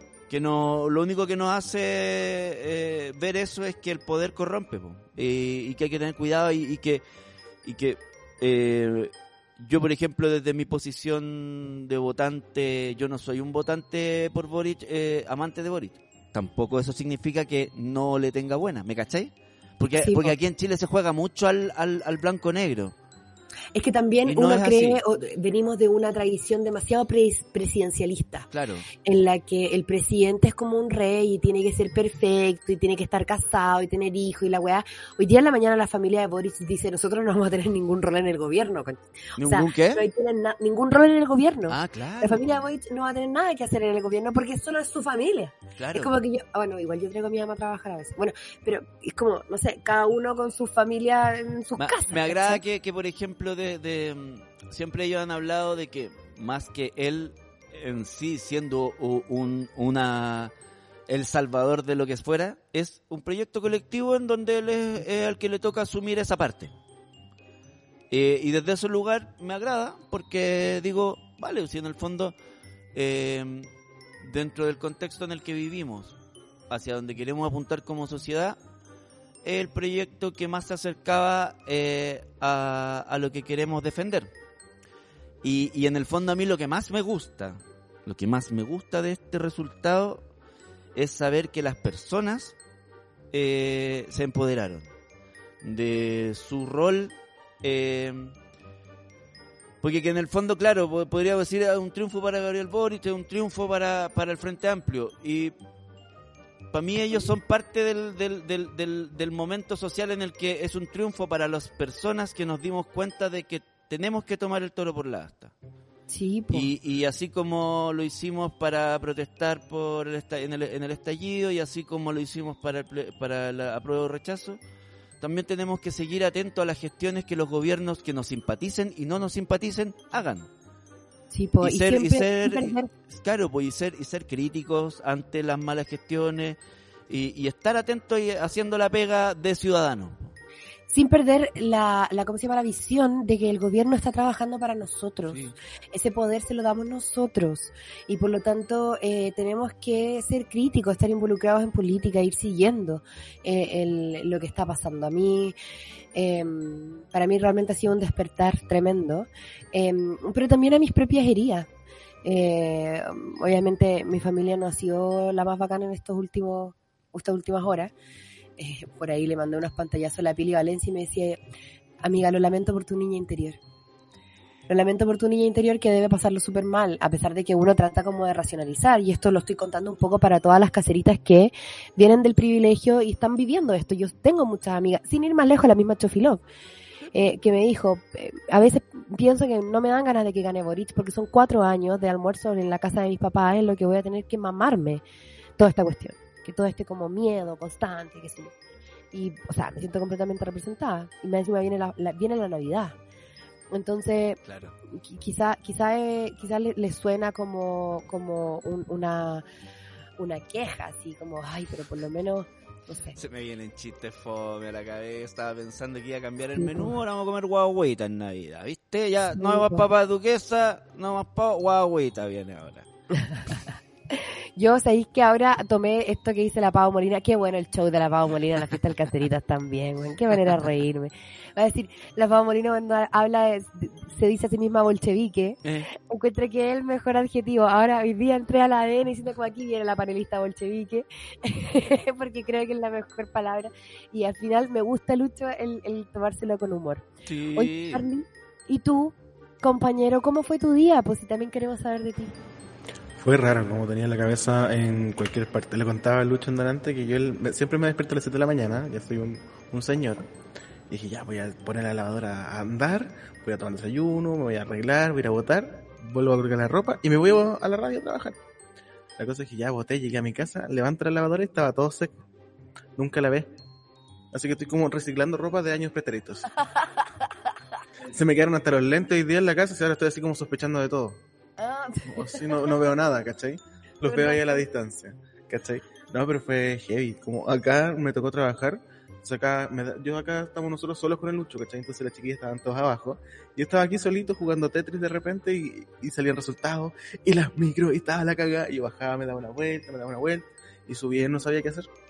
que no, lo único que nos hace eh, ver eso es que el poder corrompe, y, que hay que tener cuidado y, y que, y que eh, yo, por ejemplo, desde mi posición de votante, yo no soy un votante por Boric, eh, amante de Boric. Tampoco eso significa que no le tenga buena, ¿me cacháis? Porque, Sí, porque po. aquí en Chile se juega mucho al, al, al blanco-negro. Es que también no uno cree, o- venimos de una tradición demasiado pres- presidencialista, Claro. en la que el presidente es como un rey y tiene que ser perfecto y tiene que estar casado y tener hijos y la weá. Hoy día en la mañana la familia de Boris dice, nosotros no vamos a tener ningún rol en el gobierno. O sea, ¿Ningún qué? no ningún rol en el gobierno. Ah, claro. La familia de Boric no va a tener nada que hacer en el gobierno porque solo es su familia. Claro. Es como que yo, ah, bueno, igual yo traigo a mi mamá a trabajar a veces. Bueno, pero es como, no sé, cada uno con su familia en sus Ma- casas. me agrada que, que, por ejemplo, de, mm, siempre ellos han hablado de que más que él en sí siendo un, una el salvador de lo que fuera, es un proyecto colectivo en donde él es, es al que le toca asumir esa parte. Eh, y desde ese lugar me agrada porque digo, vale, si en el fondo, eh, dentro del contexto en el que vivimos, hacia donde queremos apuntar como sociedad, el proyecto que más se acercaba eh, a, lo que queremos defender. Y, y en el fondo a mí lo que más me gusta, lo que más me gusta de este resultado es saber que las personas eh, se empoderaron de su rol. eh, porque que en el fondo, claro, po- podría decir "Ah, un triunfo para Gabriel Boric, es un triunfo para, para el Frente Amplio. Y para mí ellos son parte del, del, del, del, del momento social en el que es un triunfo para las personas que nos dimos cuenta de que tenemos que tomar el toro por la asta. Sí, po. Y, y así como lo hicimos para protestar por el en, el, en el estallido y así como lo hicimos para el, ple- para la apruebo rechazo, también tenemos que seguir atentos a las gestiones que los gobiernos que nos simpaticen y no nos simpaticen hagan. Sí, po, y y, ser- y ser- Claro, y ser, y ser críticos ante las malas gestiones y, y estar atentos y haciendo la pega de ciudadano. Sin perder la, la, ¿cómo se llama? La visión de que el gobierno está trabajando para nosotros. Sí. Ese poder se lo damos nosotros. Y por lo tanto, eh, tenemos que ser críticos, estar involucrados en política, ir siguiendo eh, el- lo que está pasando. A mí, eh, para mí realmente ha sido un despertar tremendo. Eh, pero también a mis propias heridas. Eh, obviamente mi familia no ha sido la más bacana en estos últimos, estas últimas horas. Eh, por ahí le mandé unos pantallazos a la Pili Valencia y me decía, amiga, lo lamento por tu niña interior. Lo lamento por tu niña interior que debe pasarlo súper mal, a pesar de que uno trata como de racionalizar. Y esto lo estoy contando un poco para todas las caseritas que vienen del privilegio y están viviendo esto. Yo tengo muchas amigas, sin ir más lejos, la misma Chofilov, eh, que me dijo, eh, a veces pienso que no me dan ganas de que gane Boric porque son cuatro años de almuerzo en la casa de mis papás en lo que voy a tener que mamarme toda esta cuestión. Que todo este como miedo constante, que yo. Y, o sea, me siento completamente representada. Y más encima viene la, la- viene la Navidad. Entonces, Claro. qui- quizá quizá eh, quizá le, le suena como como un- una una queja así como ay pero por lo menos no sé Se me vienen chistes fome a la cabeza. Estaba pensando que iba a cambiar el Sí, menú. Ahora vamos a comer guagüita en Navidad. ¿Viste? Ya Sí, no más po. papa duquesa, no más papa, guagüita viene ahora. yo sabéis que ahora tomé esto que dice la Pau Molina qué bueno el show de la Pau Molina en la fiesta del Caseritas también güey. qué manera de reírme va a decir la Pau Molina cuando habla de- se dice a sí misma bolchevique Eh, encuentro que es el mejor adjetivo. Ahora, hoy día entré a la ADN diciendo como aquí viene la panelista bolchevique, porque creo que es la mejor palabra. Y al final me gusta, Lucho, el, el tomárselo con humor. sí. Oye, Carly, ¿y tú, compañero, cómo fue tu día? Pues si también queremos saber de ti. Fue raro, como tenía la cabeza en cualquier parte. Le contaba a Lucho delante que yo el- siempre me despierto a las 7 de la mañana, ya soy un, un señor. Y dije, ya voy a poner la lavadora a andar, voy a tomar desayuno, me voy a arreglar, voy a ir a botar, vuelvo a colgar la ropa y me voy a la radio a trabajar. La cosa es que ya boté, llegué a mi casa, levanto la lavadora y estaba todo seco. Nunca la ve. Así que estoy como reciclando ropa de años pretéritos. Se me quedaron hasta los lentes hoy día en la casa y ahora estoy así como sospechando de todo. O si no, no veo nada, ¿cachai? Los veo ahí a la distancia, ¿cachai? No, pero fue heavy. Como acá me tocó trabajar. o sea, acá me da- yo acá estamos nosotros solos con el Lucho, ¿cachai? Entonces las chiquillas estaban todos abajo. Yo estaba aquí solito jugando Tetris de repente y, y salían resultados. Y las micros, y estaba la cagada. Y yo bajaba, me daba una vuelta, me daba una vuelta. Y subía y no sabía qué hacer.